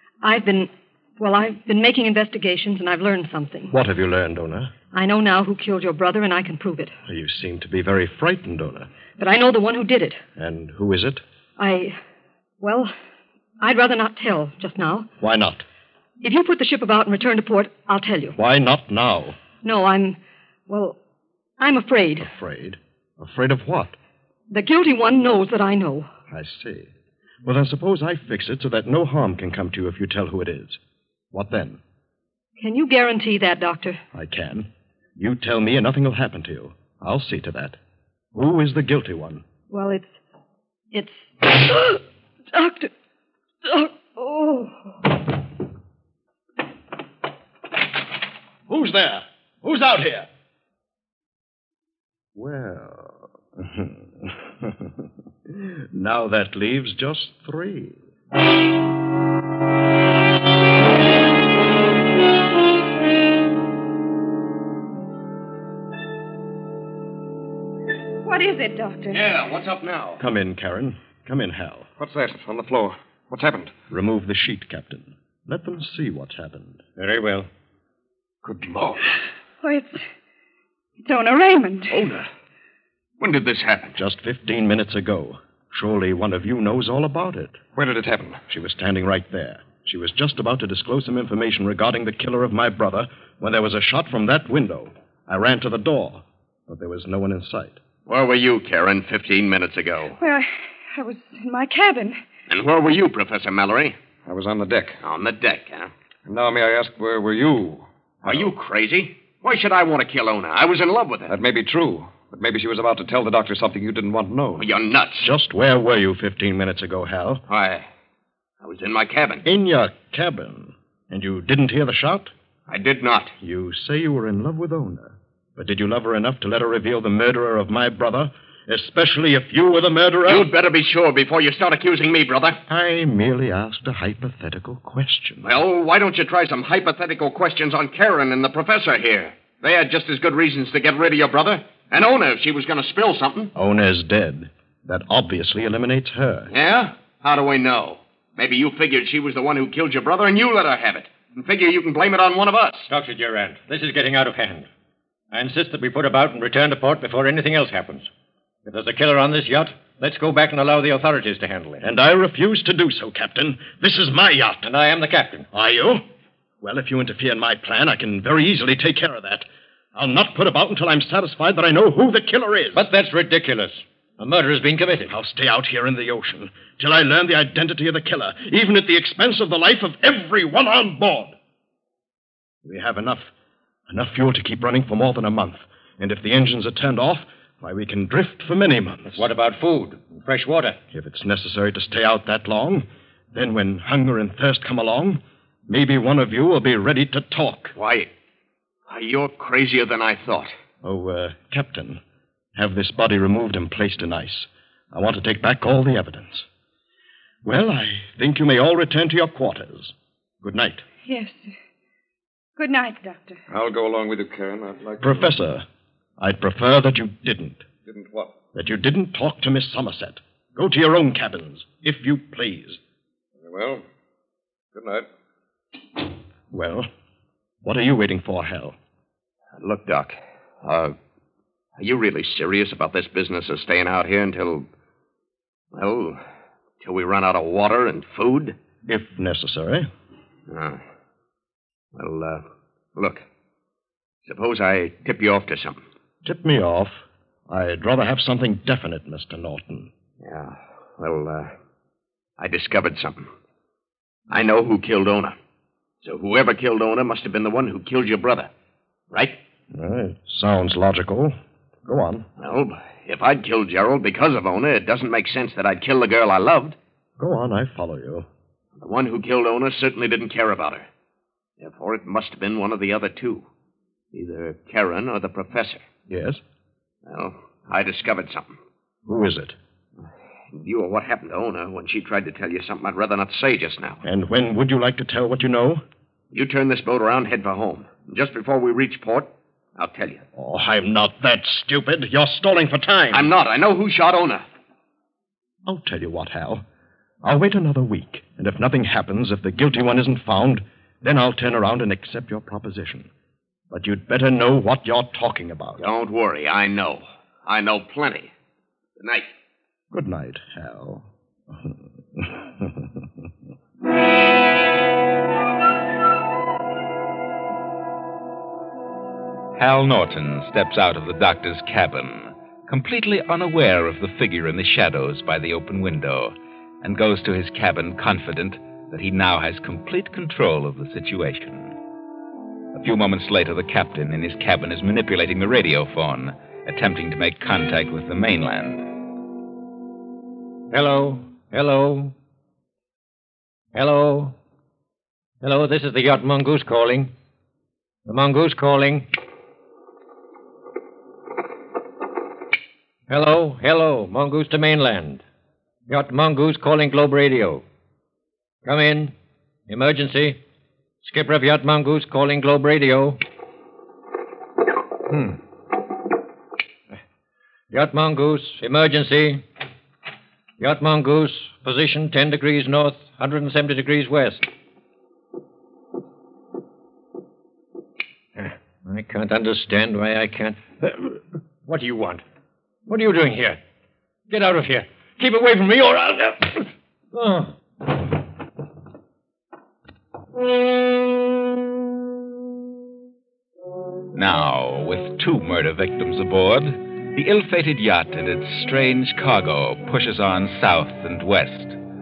I've been. Well, I've been making investigations, and I've learned something. What have you learned, Ona? I know now who killed your brother, and I can prove it. You seem to be very frightened, Ona. But I know the one who did it. And who is it? I. Well, I'd rather not tell just now. Why not? If you put the ship about and return to port, I'll tell you. Why not now? No, I'm. Well, I'm afraid. Afraid? Afraid of what? The guilty one knows that I know. I see. Well, then suppose I fix it so that no harm can come to you if you tell who it is. What then? Can you guarantee that, Doctor? I can. You tell me and nothing will happen to you. I'll see to that. Who is the guilty one? Well, it's. It's. Doctor! Doc- Oh. Who's there? Who's out here? Well. now that leaves just three. What is it, Doctor? Yeah, what's up now? Come in, Karen. Come in, Hal. What's that on the floor? What's happened? Remove the sheet, Captain. Let them see what's happened. Very well. Good Lord. Oh, it's. It's Ona Raymond. Ona. When did this happen? Just 15 minutes ago. Surely one of you knows all about it. Where did it happen? She was standing right there. She was just about to disclose some information regarding the killer of my brother when there was a shot from that window. I ran to the door, but there was no one in sight. Where were you, Karen, 15 minutes ago? Well, I, I was in my cabin. And where were you, Professor Mallory? I was on the deck. On the deck, huh? And now may I ask, where were you? Are you crazy? Why should I want to kill Ona? I was in love with her. That may be true, but maybe she was about to tell the doctor something you didn't want to know. You're nuts. Just where were you 15 minutes ago, Hal? I. I was in my cabin. In your cabin. And you didn't hear the shot? I did not. You say you were in love with Ona. But did you love her enough to let her reveal the murderer of my brother? Especially if you were the murderer? You'd better be sure before you start accusing me, brother. I merely asked a hypothetical question. Well, why don't you try some hypothetical questions on Karen and the professor here? They had just as good reasons to get rid of your brother. And Ona, if she was going to spill something. Ona is dead. That obviously eliminates her. Yeah? How do we know? Maybe you figured she was the one who killed your brother and you let her have it. And figure you can blame it on one of us. Dr. Durant, this is getting out of hand. I insist that we put about and return to port before anything else happens. If there's a killer on this yacht, let's go back and allow the authorities to handle it. And I refuse to do so, Captain. This is my yacht. And I am the captain. Are you? Well, if you interfere in my plan, I can very easily take care of that. I'll not put about until I'm satisfied that I know who the killer is. But that's ridiculous. A murder has been committed. I'll stay out here in the ocean till I learn the identity of the killer, even at the expense of the life of everyone on board. We have enough. Enough fuel to keep running for more than a month. And if the engines are turned off, why, we can drift for many months. What about food and fresh water? If it's necessary to stay out that long, then when hunger and thirst come along, maybe one of you will be ready to talk. Why, why, you're crazier than I thought. Oh, uh, Captain, have this body removed and placed in ice. I want to take back all the evidence. Well, I think you may all return to your quarters. Good night. Yes. Good night, Doctor. I'll go along with you, Karen. I'd like to... Professor, I'd prefer that you didn't. Didn't what? That you didn't talk to Miss Somerset. Go to your own cabins, if you please. Very well. Good night. Well, what are you waiting for, Hal? Look, Doc. Uh, are you really serious about this business of staying out here until. Well, till we run out of water and food? If necessary. Uh, well, uh, look. Suppose I tip you off to something. Tip me off? I'd rather have something definite, Mr. Norton. Yeah. Well, uh, I discovered something. I know who killed Ona. So whoever killed Ona must have been the one who killed your brother. Right? Well, it sounds logical. Go on. Well, If I'd killed Gerald because of Ona, it doesn't make sense that I'd kill the girl I loved. Go on, I follow you. The one who killed Ona certainly didn't care about her. Therefore, it must have been one of the other two either Karen or the professor. Yes? Well, I discovered something. Who is it? In view of what happened to Ona when she tried to tell you something I'd rather not say just now. And when would you like to tell what you know? You turn this boat around, head for home. Just before we reach port, I'll tell you. Oh, I'm not that stupid. You're stalling for time. I'm not. I know who shot Ona. I'll tell you what, Hal. I'll wait another week, and if nothing happens, if the guilty one isn't found, then I'll turn around and accept your proposition. But you'd better know what you're talking about. Don't worry, I know. I know plenty. Good night. Good night, Hal. Hal Norton steps out of the doctor's cabin, completely unaware of the figure in the shadows by the open window, and goes to his cabin confident that he now has complete control of the situation. A few moments later, the captain in his cabin is manipulating the radio phone, attempting to make contact with the mainland. Hello? Hello? Hello? Hello, this is the yacht Mongoose calling. The Mongoose calling. Hello? Hello, Mongoose to mainland. Yacht Mongoose calling Globe Radio. Come in. Emergency. Skipper of Yacht Mongoose calling Globe Radio. Hmm. Yacht Mongoose, emergency. Yacht Mongoose, position 10 degrees north, 170 degrees west. I can't understand why I can't. What do you want? What are you doing here? Get out of here. Keep away from me or I'll. Oh. Oh. Now, with two murder victims aboard, the ill fated yacht and its strange cargo pushes on south and west.